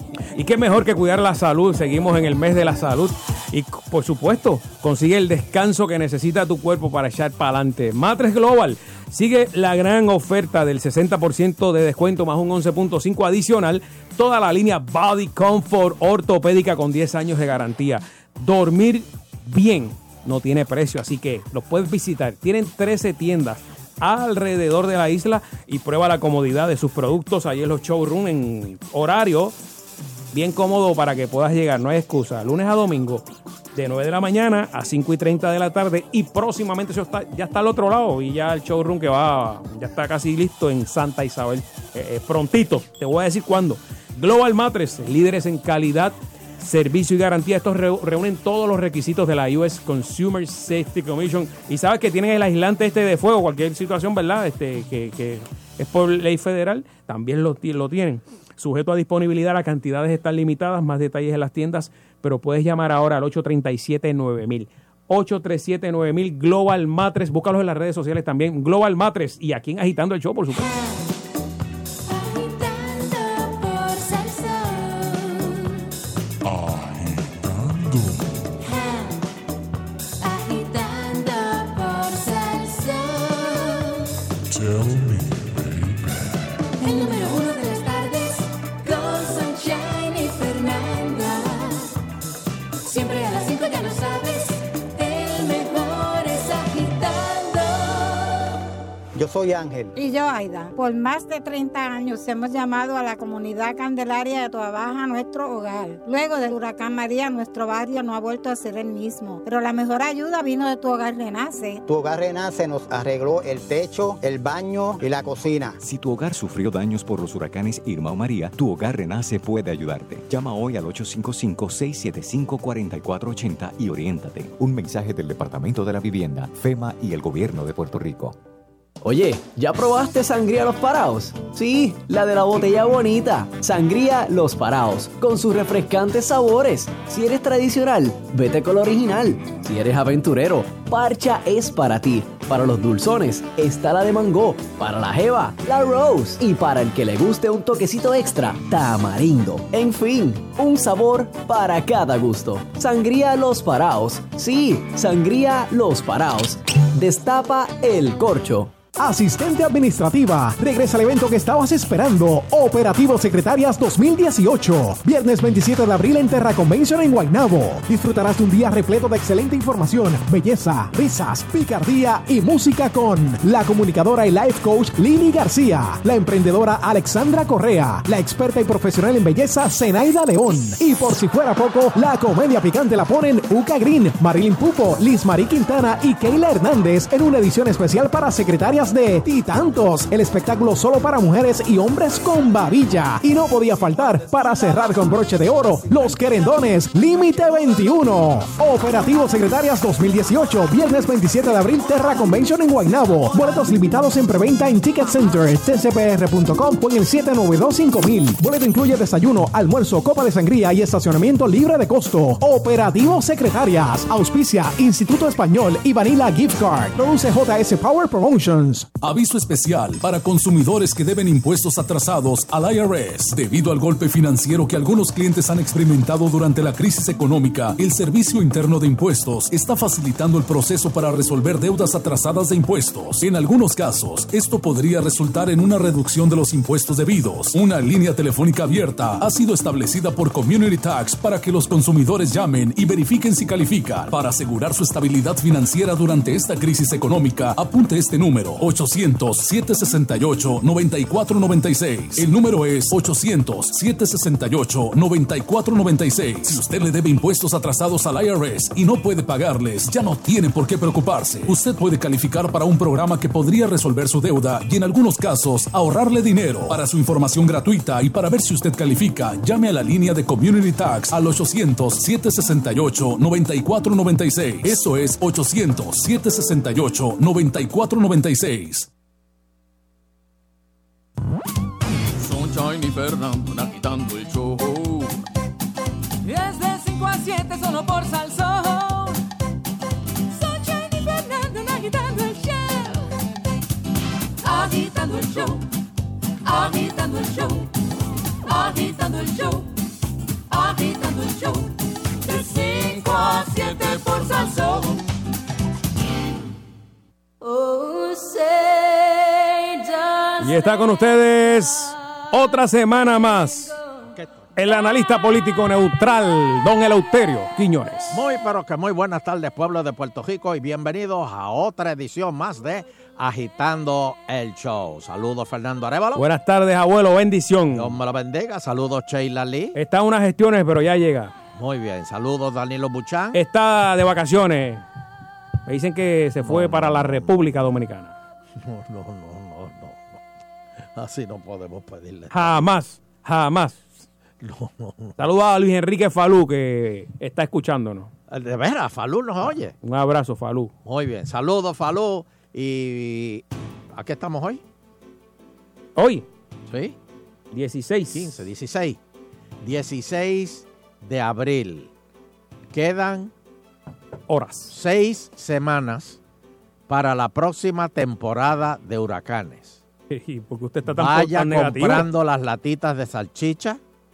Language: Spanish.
Y qué mejor que cuidar la salud. Seguimos en el mes de la salud. Y por supuesto, consigue el descanso que necesita tu cuerpo para echar para adelante. Matres Global sigue la gran oferta del 60% de descuento más un 11.5 adicional. Toda la línea Body Comfort ortopédica con 10 años de garantía. Dormir bien no tiene precio, así que los puedes visitar. Tienen 13 tiendas alrededor de la isla y prueba la comodidad de sus productos ahí en los showrooms en horario bien cómodo para que puedas llegar, no hay excusa. Lunes a domingo, de 9 de la mañana a 5 y 30 de la tarde. Y próximamente eso ya está al otro lado y ya el showroom que va, ya está casi listo en Santa Isabel. Eh, eh, prontito, te voy a decir cuándo. Global Matres, líderes en calidad, servicio y garantía. Estos reúnen todos los requisitos de la US Consumer Safety Commission. Y sabes que tienen el aislante este de fuego, cualquier situación, ¿verdad? Este, que, es por ley federal, también lo tienen. Sujeto a disponibilidad, las cantidades están limitadas, más detalles en las tiendas, pero puedes llamar ahora al 837-9000. 837-9000 Global Matres, búscalos en las redes sociales también, Global Matres, y aquí en Agitando el Show, por supuesto. El soy Ángel. Y yo, Aida, por más de 30 años hemos llamado a la comunidad Candelaria de Toabaja nuestro hogar. Luego del huracán María, nuestro barrio no ha vuelto a ser el mismo. Pero la mejor ayuda vino de Tu Hogar Renace. Tu hogar renace nos arregló el techo, el baño y la cocina. Si tu hogar sufrió daños por los huracanes Irma o María, tu hogar renace puede ayudarte. Llama hoy al 855-675-4480 y oriéntate. Un mensaje del Departamento de la Vivienda, FEMA y el Gobierno de Puerto Rico. Oye, ¿ya probaste sangría Los Paraos? Sí, la de la botella bonita. Sangría Los Paraos, con sus refrescantes sabores. Si eres tradicional, vete con la original. Si eres aventurero, Parcha es para ti. Para los dulzones, está la de mango. Para la jeva, la Rose. Y para el que le guste un toquecito extra, tamarindo. En fin, un sabor para cada gusto. Sangría Los Paraos. Sí, Sangría Los Paraos. Destapa el corcho. Asistente administrativa, regresa al evento que estabas esperando, Operativo Secretarias 2018, viernes 27 de abril en Terra Convention en Guaynabo. Disfrutarás de un día repleto de excelente información, belleza, risas, picardía y música con la comunicadora y life coach Lili García, la emprendedora Alexandra Correa, la experta y profesional en belleza Zenaida León y por si fuera poco, la comedia picante la ponen Uca Green, Marilyn Pupo, Liz Marie Quintana y Keila Hernández en una edición especial para secretarias de Titantos, el espectáculo solo para mujeres y hombres con babilla. Y no podía faltar, para cerrar con broche de oro, Los Querendones, Límite 21. Operativo Secretarias 2018, viernes 27 de abril, Terra Convention en Guaynabo. Boletos limitados en preventa en Ticket Center, tcpr.com o el 792-5000. Boleto incluye desayuno, almuerzo, copa de sangría y estacionamiento libre de costo. Operativo Secretarias, auspicia Instituto Español y Vanilla Gift Card. Produce JS Power Promotions. Aviso especial para consumidores que deben impuestos atrasados al IRS. Debido al golpe financiero que algunos clientes han experimentado durante la crisis económica, el Servicio Interno de Impuestos está facilitando el proceso para resolver deudas atrasadas de impuestos. En algunos casos, esto podría resultar en una reducción de los impuestos debidos. Una línea telefónica abierta ha sido establecida por Community Tax para que los consumidores llamen y verifiquen si califican. Para asegurar su estabilidad financiera durante esta crisis económica, apunte este número 800-768-9496. El número es 800-768-9496. Si usted le debe impuestos atrasados al IRS y no puede pagarles, ya no tiene por qué preocuparse. Usted puede calificar para un programa que podría resolver su deuda y en algunos casos ahorrarle dinero. Para su información gratuita y para ver si usted califica, llame a la línea de Community Tax al 800-768-9496. Eso es 800-768-9496. Sunshine y Fernando agitando el show. Es de 5 a 7 solo por Salsón. El show. Agitando el show. Agitando el show. Agitando el show. De 5 a 7 por Salsón. Oh, Y está con ustedes otra semana más el analista político neutral, don Eleuterio Quiñones. Muy, pero que muy buenas tardes, pueblo de Puerto Rico, y bienvenidos a otra edición más de Agitando el Show. Saludos, Fernando Arevalo. Buenas tardes, abuelo, bendición. Dios me lo bendiga. Saludos, Sheila Lee. Está en unas gestiones, pero ya llega. Muy bien. Saludos, Danilo Buchan. Está de vacaciones. Me dicen que se fue para la República Dominicana. No, no, no, no, no. Así no podemos pedirle. Jamás, jamás. No, no, no. Saludos a Luis Enrique Falú, que está escuchándonos. De veras, Falú nos oye. Un abrazo, Falú. Muy bien. Saludos, Falú. Y. ¿A qué estamos hoy? Hoy, ¿Sí? 16. 15, 16. 16 de abril. Quedan horas. Seis semanas para la próxima temporada de huracanes. Porque usted está tan, Vaya tan negativo. comprando las latitas de salchicha,